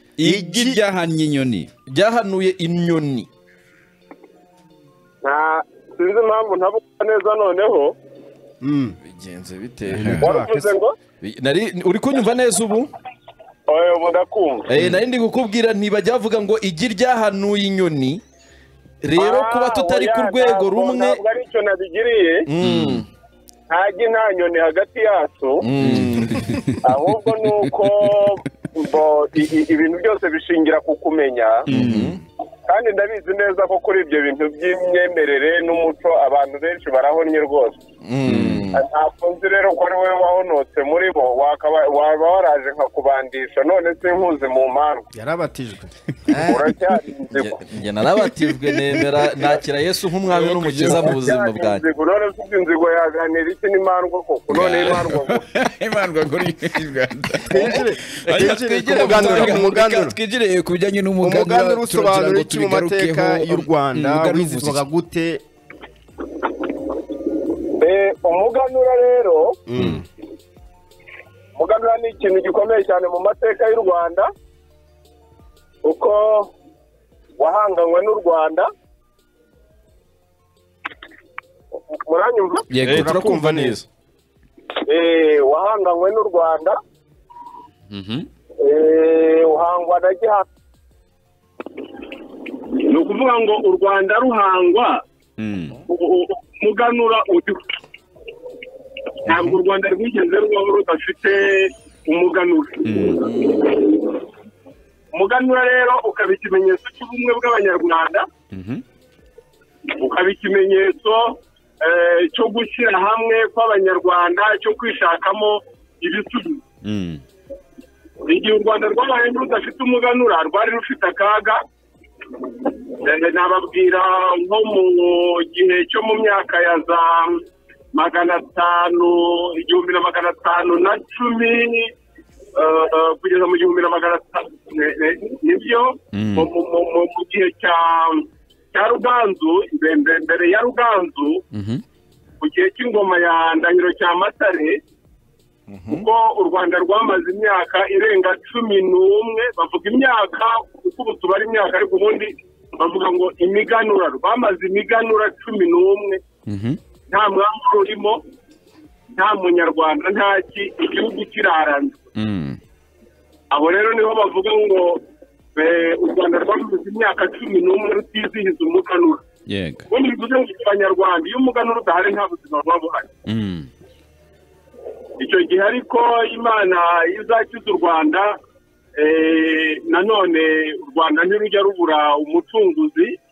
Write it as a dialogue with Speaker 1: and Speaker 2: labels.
Speaker 1: Igi ryahannye inyoni.
Speaker 2: Ryahanuye inyoni.
Speaker 3: Sinzi impamvu ntabuka neza noneho.
Speaker 4: Mm.
Speaker 2: bigenze bite? Nari- uri kunyumva neza ubu?
Speaker 3: Oya ubu ndakumva.
Speaker 2: Eh, nari ndi kukubwira ntibajya bavuga ngo igi ryahanuye inyoni rero
Speaker 3: Ah,
Speaker 2: kuba tutari ku rwego rumwe
Speaker 3: ntabwo ari cyo nabigiriye.
Speaker 2: Mm,
Speaker 3: ntajya nta nyoni hagati yacu.
Speaker 2: Mm.
Speaker 3: ahubwo ni uko ibintu byose bishingira ku kumenya. Kandi ndabizi neza ko kuri ibyo bintu by'imyemerere n'umuco abantu benshi barahonnye rwose
Speaker 2: Mm.
Speaker 3: ntabwo nzi rero ko ari wowe wahonotse muri bo waba waraje nkakubandisha none se nkuze mu mpamvu
Speaker 4: yarabatijwe
Speaker 3: uracyari inzigo
Speaker 2: narabatijwe nemera nakira yesu nk'umwami n'umukiza mu buzima bwanjye
Speaker 3: none se inzigo yaganira iki n'imandwa koko none imandwa
Speaker 1: nkuru y'u rwanda twigire ku bijyanye n'umuganura
Speaker 4: umuganura usobanura iki mu mateka y'u rwanda
Speaker 1: Mm, uvuze
Speaker 4: gute?
Speaker 3: Eh, umuganura rero umuganura ni ikintu gikomeye cyane mu mateka y'u rwanda kuko wahanganywe n'u rwanda. Muranyumva?
Speaker 1: Yego,
Speaker 2: Eh, turakumva neza.
Speaker 3: Eh, wahanganywe n'u rwanda.
Speaker 1: Mhm.
Speaker 3: Uhangwa na gihanga. Ni ukuvuga ngo u rwanda ruhangwa
Speaker 1: Mm.
Speaker 3: u- u- umuganura uriho ntabwo u rwanda rwigeze rubaho rudafite umuganura. Umuganura rero ukaba ikimenyetso cy'ubumwe bw'abanyarwanda. Ukaba ikimenyetso eh, cyo gushyira hamwe kw'abanyarwanda cyo kwishakamo ibisubizo.
Speaker 1: Mm.
Speaker 3: igihe u rwanda rwabaye rudafite umuganura rwari rufite akaga nababwira nko mu gihe cyo mu myaka ya za magana atanu igihumbi na magana atanu na cumi eh, eh, kugeza mu gihumbi na magana atanu ni byo?
Speaker 1: Mm.
Speaker 3: mu- gihe cya cya ruganzu mbere ya ruganzu mu gihe cy'ingoma ya ndahiro cyamatare kuko u rwanda rwamaze imyaka irenga cumi n'umwe bavuga imyaka kuko ubu tubara imyaka ariko ubundi bavuga ngo imiganura. Rwamaze imiganura cumi n'umwe.
Speaker 1: Mhm.
Speaker 3: nta mwami urimo nta munyarwanda nta ki igihugu kirarana
Speaker 1: Mm.
Speaker 3: abo rero ni ho bavuga ngo u rwanda rwamaze imyaka cumi n'umwe rutizihiza umuganura. Ubundi bivuze ngo abanyarwanda iyo umuganura udahari nta buzima buba buhari.
Speaker 1: Mm.
Speaker 3: Gihe ariko imana izakiza u rwanda eh, nanone u rwanda ntirujya rubura umucunguzi